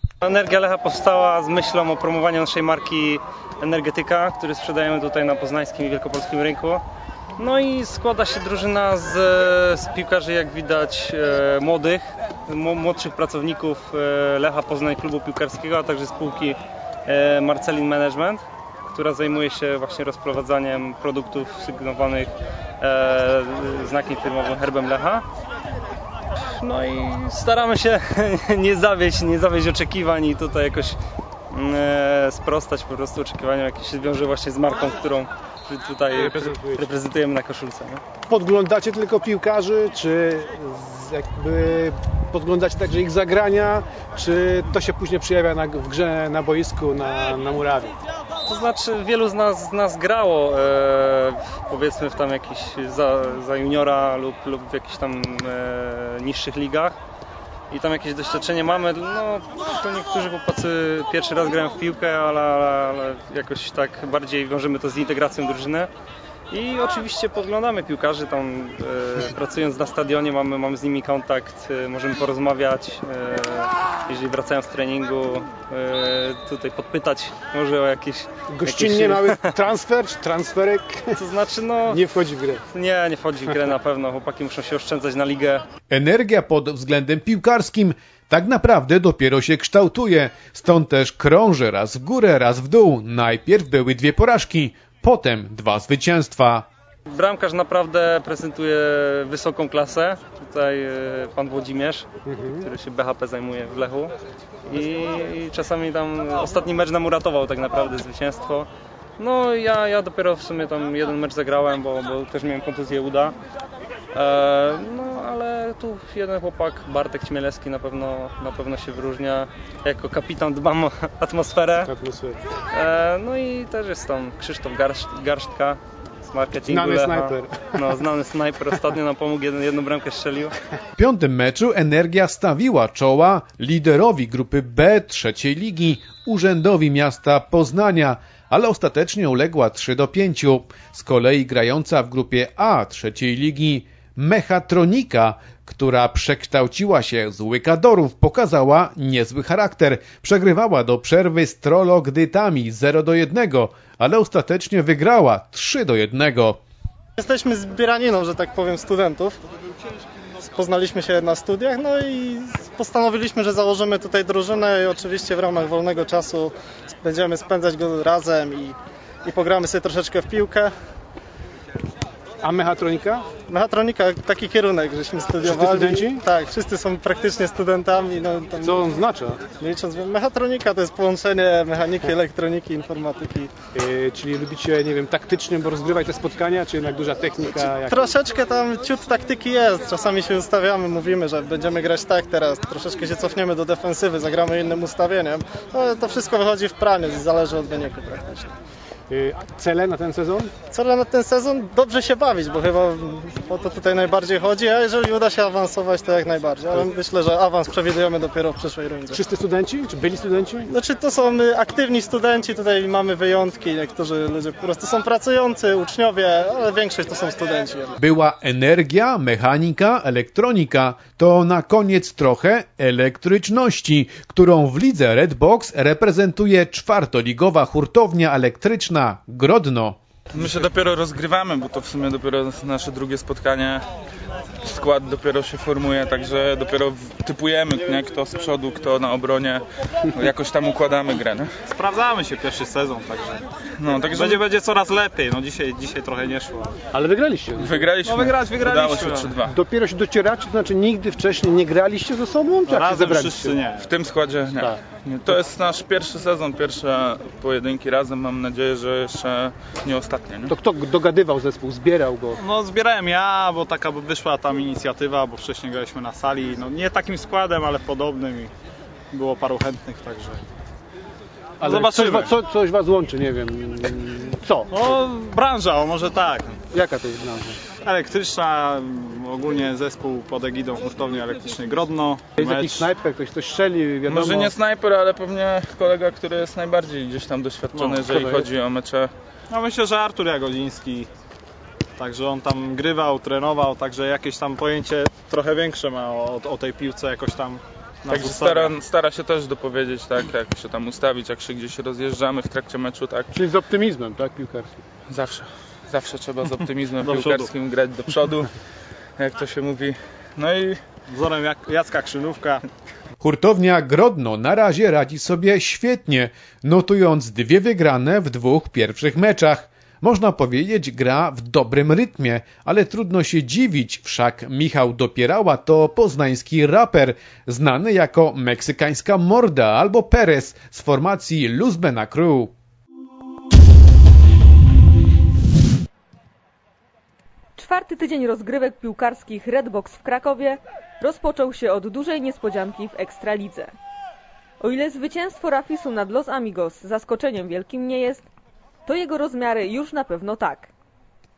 Energia Lecha powstała z myślą o promowaniu naszej marki Energetyka, który sprzedajemy tutaj na poznańskim i wielkopolskim rynku. No i składa się drużyna z, z piłkarzy, jak widać, e, młodych, młodszych pracowników e, Lecha Poznań Klubu Piłkarskiego, a także spółki e, Marcelin Management, która zajmuje się właśnie rozprowadzaniem produktów sygnowanych e, znakiem firmowym herbem Lecha. No i staramy się nie zawieść, nie zawieść oczekiwań i tutaj jakoś sprostać po prostu oczekiwaniom, jakie się wiąże właśnie z marką, którą tutaj reprezentujemy na koszulce. Nie? Podglądacie tylko piłkarzy, czy jakby podglądacie także ich zagrania, czy to się później przejawia na, w grze na boisku, na, na murawie? To znaczy wielu z nas, z nas grało e, powiedzmy w tam jakiś za, za juniora lub, lub w jakichś tam e, niższych ligach i tam jakieś doświadczenie mamy. No, to niektórzy chłopacy pierwszy raz grają w piłkę, ale, ale, ale jakoś tak bardziej wiążemy to z integracją drużyny. I oczywiście podglądamy piłkarzy tam e, pracując na stadionie, mamy, mamy z nimi kontakt, e, możemy porozmawiać, e, jeżeli wracają z treningu, e, tutaj podpytać może o jakieś Gościnnie jakieś, mały transfer, czy transferek To znaczy no nie wchodzi w grę. nie, nie wchodzi w grę na pewno, chłopaki muszą się oszczędzać na ligę. Energia pod względem piłkarskim tak naprawdę dopiero się kształtuje, stąd też krąży raz w górę, raz w dół. Najpierw były dwie porażki, potem dwa zwycięstwa. Bramkarz naprawdę prezentuje wysoką klasę. Tutaj e, pan Włodzimierz, który się BHP zajmuje w Lechu. I, I czasami tam ostatni mecz nam uratował tak naprawdę zwycięstwo. No ja, ja dopiero w sumie tam jeden mecz zagrałem, bo, bo też miałem kontuzję uda. E, no ale tu jeden chłopak, Bartek Ćmielewski na pewno, na pewno się wyróżnia. Jako kapitan dbam o atmosferę. Atmosfery. E, no i też jest tam Krzysztof Garszt, Garstka z marketingu Znany Lecha. snajper. No, znany snajper. Ostatnio nam pomógł, jedną, jedną bramkę strzelił. W piątym meczu Energia stawiła czoła liderowi grupy B trzeciej ligi, urzędowi miasta Poznania, ale ostatecznie uległa 3 do 5. Z kolei grająca w grupie A trzeciej ligi Mechatronika, która przekształciła się z łykadorów, pokazała niezły charakter. Przegrywała do przerwy z Trologdytami 0 do 1, ale ostatecznie wygrała 3 do 1. Jesteśmy zbieraniną, że tak powiem, studentów. Poznaliśmy się na studiach, no i postanowiliśmy, że założymy tutaj drużynę i oczywiście w ramach wolnego czasu będziemy spędzać go razem i, i pogramy sobie troszeczkę w piłkę. A mechatronika? Mechatronika, taki kierunek, żeśmy studiowali. studenci? Tak, wszyscy są praktycznie studentami. No, tam, Co on oznacza? licząc, mechatronika to jest połączenie mechaniki, elektroniki, informatyki. Yy, czyli lubicie, nie wiem, taktycznie rozgrywać te spotkania, czy jednak duża technika? Jak... Troszeczkę tam ciut taktyki jest. Czasami się ustawiamy, mówimy, że będziemy grać tak teraz. Troszeczkę się cofniemy do defensywy, zagramy innym ustawieniem. No, to wszystko wychodzi w praniu, zależy od wyniku praktycznie. A cele na ten sezon? Co na ten sezon? Dobrze się bawić, bo chyba o to tutaj najbardziej chodzi, a jeżeli uda się awansować, to jak najbardziej. Ale myślę, że awans przewidujemy dopiero w przyszłej rundzie. Wszyscy studenci? Czy byli studenci? Znaczy to są y, aktywni studenci, tutaj mamy wyjątki, niektórzy ludzie po prostu są pracujący, uczniowie, ale większość to są studenci. Była energia, mechanika, elektronika, to na koniec trochę elektryczności, którą w lidze Redbox reprezentuje czwartoligowa hurtownia elektryczna Grodno. My się dopiero rozgrywamy, bo to w sumie dopiero nasze drugie spotkanie. Skład dopiero się formuje, także dopiero typujemy, nie? kto z przodu, kto na obronie. No, jakoś tam układamy grę. Nie? Sprawdzamy się pierwszy sezon, także No, także będzie, będzie coraz lepiej. No dzisiaj, dzisiaj trochę nie szło. Ale wygraliście. wygraliśmy. No wygrać, wygraliśmy. Udało się 3-2. Dopiero się docieracie, to znaczy nigdy wcześniej nie graliście ze sobą? Czy jak się zebraliście? wszyscy nie. W tym składzie nie. Tak. Nie, to jest nasz pierwszy sezon, pierwsze pojedynki razem. Mam nadzieję, że jeszcze nie ostatnie. Nie? To kto dogadywał zespół, zbierał go? No zbierałem ja, bo taka wyszła tam inicjatywa, bo wcześniej graliśmy na sali, no nie takim składem, ale podobnym i było paru chętnych, także Ale zobaczymy. Coś, co, coś was łączy, nie wiem. Co? no branża, o może tak. Jaka to jest nazwa? Elektryczna, ogólnie zespół pod egidą hurtowni elektrycznej Grodno. Jest Mecz. jakiś snajper, ktoś coś strzeli, wiadomo. Może nie snajper, ale pewnie kolega, który jest najbardziej gdzieś tam doświadczony, No, jeżeli chodzi o mecze. No myślę, że Artur Jagodziński. Także on tam grywał, trenował, także jakieś tam pojęcie trochę większe ma o, o tej piłce jakoś tam Także stara, stara się też dopowiedzieć, tak, jak się tam ustawić, jak się gdzieś rozjeżdżamy w trakcie meczu, tak. Czyli z optymizmem, tak, piłkarskim. Zawsze, zawsze trzeba z optymizmem piłkarskim grać do przodu, jak to się mówi. No i Wzorem Jak- Jacka Krzynówka. Hurtownia Grodno na razie radzi sobie świetnie, notując dwie wygrane w dwóch pierwszych meczach. Można powiedzieć, gra w dobrym rytmie, ale trudno się dziwić, wszak Michał Dopierała to poznański raper, znany jako meksykańska morda albo Perez z formacji Luzbena Crew. Czwarty tydzień rozgrywek piłkarskich Redbox w Krakowie rozpoczął się od dużej niespodzianki w Ekstralidze. O ile zwycięstwo Rafisu nad Los Amigos zaskoczeniem wielkim nie jest, to jego rozmiary już na pewno tak.